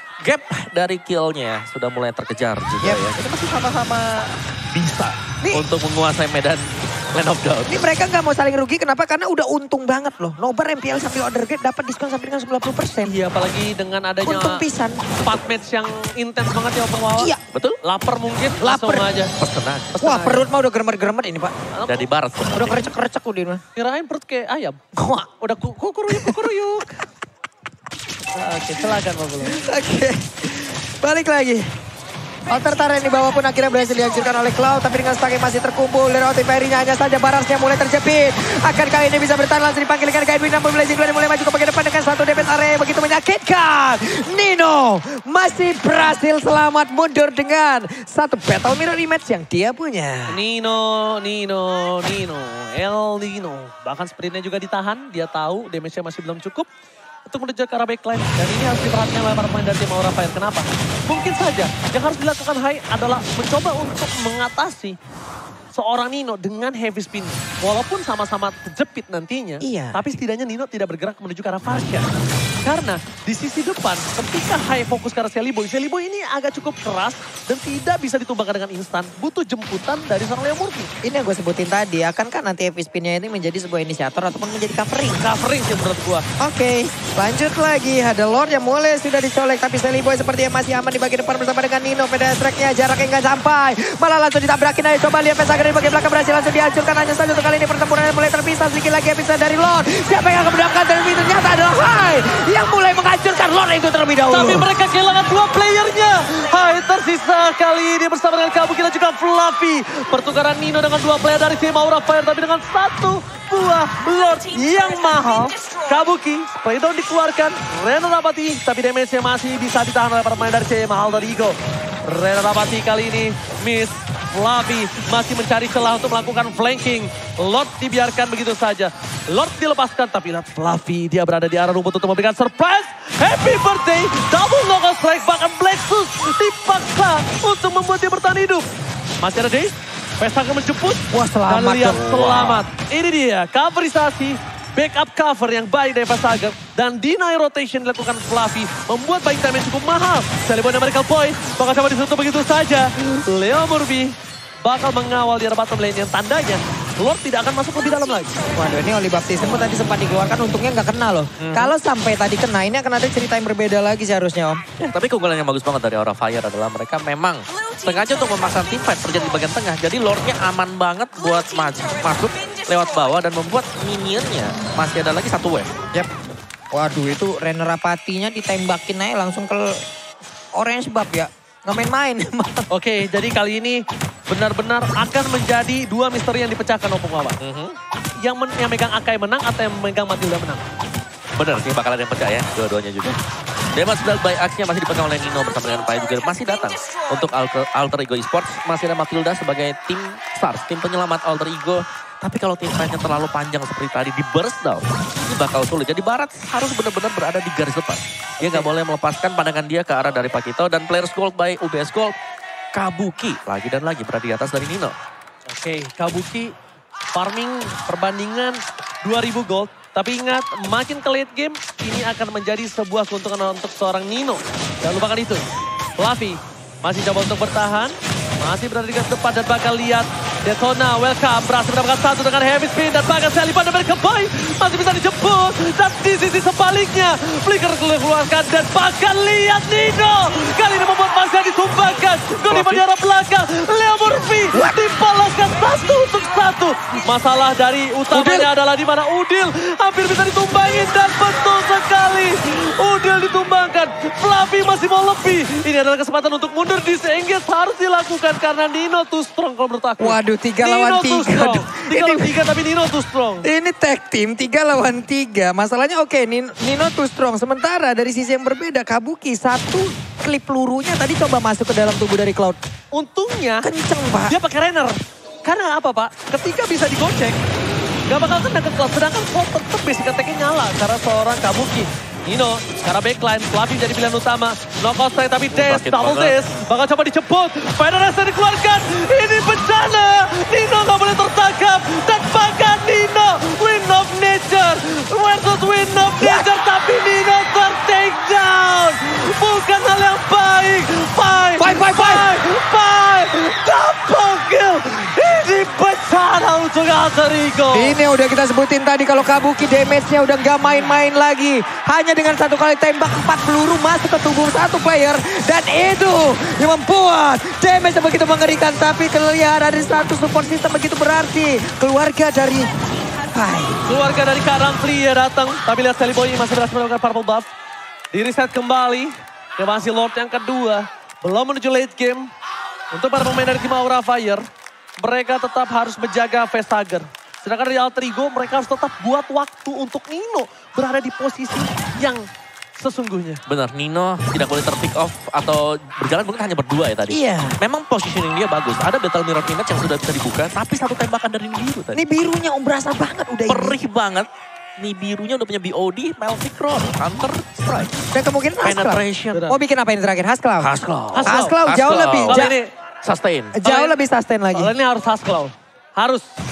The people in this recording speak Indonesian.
gap dari kill-nya sudah mulai terkejar juga Yep. ya. Kita masih sama-sama bisa Nih. untuk menguasai medan Land of Doubt. Ini mereka nggak mau saling rugi, kenapa? Karena udah untung banget loh. Nobar MPL sampai order gate dapat diskon sampai dengan 90%. Iya apalagi dengan adanya Untung pisan. 4 match yang intens banget ya Bang Wawa. Iya. Betul? Lapar mungkin Lapar. langsung aja. Pesen aja. Wah perut mah udah geremet-geremet ini pak. Dari barat Udah kerecek-kerecek udah ini mah. Kirain perut kayak ayam. Wah. Udah ku- kukuruyuk kukuruyuk. Oke silakan Pak. Oke. Balik lagi. Alter Taren di bawah pun akhirnya berhasil dihancurkan oleh Cloud. Tapi dengan Stake masih terkumpul. Leroy Perry-nya hanya saja Barasnya mulai terjepit. Akan kali ini bisa bertahan langsung dipanggil dengan Kaidwin. Namun Blazing Glory mulai maju ke bagian depan dengan satu defense area yang begitu menyakitkan. Nino masih berhasil selamat mundur dengan satu battle mirror image yang dia punya. Nino, Nino, Nino, El Nino. Bahkan sprintnya juga ditahan, dia tahu damage-nya masih belum cukup untuk menuju ke arah backline. Dan ini harus diperhatikan oleh para pemain dari tim Aura Fire. Kenapa? Mungkin saja yang harus dilakukan Hai adalah mencoba untuk mengatasi seorang Nino dengan heavy spin. Walaupun sama-sama terjepit nantinya, Iya. tapi setidaknya Nino tidak bergerak menuju ke arah Fasya. Karena di sisi depan, ketika Hai fokus ke arah Sally Boy, ini agak cukup keras dan tidak bisa ditumbangkan dengan instan. Butuh jemputan dari seorang Leo Murphy. Ini yang gue sebutin tadi, akankah nanti heavy spinnya ini menjadi sebuah inisiator ataupun menjadi covering? Covering sih menurut gua. Oke, lanjut lagi. Ada Lord yang mulai sudah dicolek. Tapi Sally Boy seperti yang masih aman di bagian depan bersama dengan Nino. PDS tracknya jaraknya nggak sampai. Malah langsung ditabrakin aja. Coba lihat Pesager di bagian belakang berhasil langsung dihancurkan. Hanya saja untuk kali ini pertempuran mulai terpisah. Sedikit lagi episode dari Lord. Siapa yang akan mendapatkan terlebih ternyata adalah Hai. Yang mulai menghancurkan Lord itu terlebih dahulu. Tapi mereka kehilangan dua playernya. Hai tersisa kali ini bersama dengan Kabuki dan juga Fluffy. Pertukaran Nino dengan dua player dari tim Aura Fire. Tapi dengan satu buah Lord yang mahal. Kabuki, spray down dikeluarkan. Reno Rapati, tapi damage-nya masih bisa ditahan oleh para dari tim Alter Ego. Reno Rapati kali ini miss. Fluffy masih mencari celah untuk melakukan flanking. Lord dibiarkan begitu saja. Lord dilepaskan tapi lihat Fluffy dia berada di arah rumput untuk memberikan surprise. Happy birthday, double knockout strike bahkan Black Sus dipaksa untuk membuat dia bertahan hidup. Masih ada Days, Pesta akan menjemput. Wah, selamat Dan lihat dong. selamat. Ini dia coverisasi backup cover yang baik dari Pasager. Dan deny rotation dilakukan Fluffy. Membuat baik time yang cukup mahal. Salibon dan Medical Boy bakal coba ditutup begitu saja. Leo Murphy bakal mengawal di arah bottom lane yang tandanya Lord tidak akan masuk lebih dalam lagi. Waduh ini Oli Baptism pun tadi sempat dikeluarkan untungnya nggak kena loh. Kalau sampai tadi kena ini akan ada cerita yang berbeda lagi seharusnya om. Ya, tapi keunggulan yang bagus banget dari Aura Fire adalah mereka memang sengaja untuk memaksa tim fight terjadi di bagian tengah. Jadi Lordnya aman banget buat maju, masuk lewat bawah dan membuat minionnya masih ada lagi satu wave. Yap. Waduh itu Renner Rapatinya ditembakin aja langsung ke orange bab ya. Nggak main-main. Oke, jadi kali ini benar-benar akan menjadi dua misteri yang dipecahkan Opung Wawa. Yang, men- yang megang Akai menang atau yang megang Matilda menang. Benar sih bakal ada yang pecah ya, dua-duanya juga. Damage Belt by Axe-nya masih dipegang oleh Nino bersama dengan Pai juga masih datang. Untuk Alter, Alter Ego Esports masih ada Matilda sebagai tim SARS, tim penyelamat Alter Ego. Tapi kalau tim terlalu panjang seperti tadi di burst down, ini bakal sulit. Jadi Barat harus benar-benar berada di garis depan. Dia nggak boleh melepaskan pandangan dia ke arah dari Pakito dan players gold by UBS Gold. Kabuki lagi dan lagi berada di atas dari Nino. Oke, Kabuki farming perbandingan 2000 gold. Tapi ingat, makin ke late game, ini akan menjadi sebuah keuntungan untuk seorang Nino. Jangan lupakan itu. Fluffy masih coba untuk bertahan. Masih berada di garis depan dan bakal lihat Detona welcome. Berhasil mendapatkan satu dengan heavy spin dan bahkan Sally pada mereka boy masih bisa dijemput dan di sisi sebaliknya Flicker keluarkan dan bahkan lihat Nino. Kali ini membuat Masya ditumbangkan Goliman di arah belakang Leo Murphy dibalaskan satu untuk satu. Masalah dari utamanya adalah di mana Udil hampir bisa ditumbangin dan betul sekali. Udil ditumbangkan. Fluffy masih mau lebih. Ini adalah kesempatan untuk mundur di engage harus dilakukan karena Nino too strong kalau menurut aku. Waduh tiga Nino lawan tiga. Aduh, Tiga lawan tiga tapi Nino too strong. Ini tag team tiga lawan tiga. Masalahnya oke Nino, Nino too strong. Sementara dari sisi yang berbeda Kabuki satu klip pelurunya tadi coba masuk ke dalam tubuh dari Cloud. Untungnya Kenceng pak. dia pakai Renner. Karena apa pak? Ketika bisa digocek, gak bakal kena ke Cloud. Sedangkan Cloud tetap basic attack-nya nyala karena seorang Kabuki. Nino, sekarang backline, Fluffy jadi pilihan utama. Knockout strike tapi Des, double. Des. Bakal coba dijemput. Federasi dikeluarkan. Ini bencana. Nino gak boleh tertangkap. Dan bahkan Nino, win of nature. Versus win of nature. Tapi Nino ter-take down. Bukan hal yang baik. Five, Five, five, five. five. Double kill. Ini Ini udah kita sebutin tadi kalau Kabuki damage-nya udah nggak main-main lagi. Hanya dengan satu kali tembak empat peluru masuk ke tubuh satu player. Dan itu yang membuat damage begitu mengerikan. Tapi kelihatan dari satu support system begitu berarti. Keluarga dari Pai. Keluarga dari Ramfli ya datang. Tapi lihat Sally Boy masih berhasil melakukan purple buff. Di reset kembali. Dia masih Lord yang kedua. Belum menuju late game. Untuk para pemain dari tim Aura Fire, mereka tetap harus menjaga Vestager. Sedangkan dari Alter Ego, mereka harus tetap buat waktu untuk Nino berada di posisi yang sesungguhnya. Benar, Nino tidak boleh ter-pick off atau berjalan mungkin hanya berdua ya tadi. Iya. Memang positioning dia bagus. Ada battle mirror minute yang sudah bisa dibuka, tapi satu tembakan dari biru tadi. Ini birunya om berasa banget udah ini. Perih banget. Nih birunya udah punya BOD, Melvic Roll, Counter Strike, Dan kemungkinan Haskell. Penetration. Mau bikin apa ini terakhir? Haskell? Haskell. Haskell jauh lebih. Kalau ja- ini, Sustain. jauh lebih sustain lagi. kalau ini harus Haskell. Harus.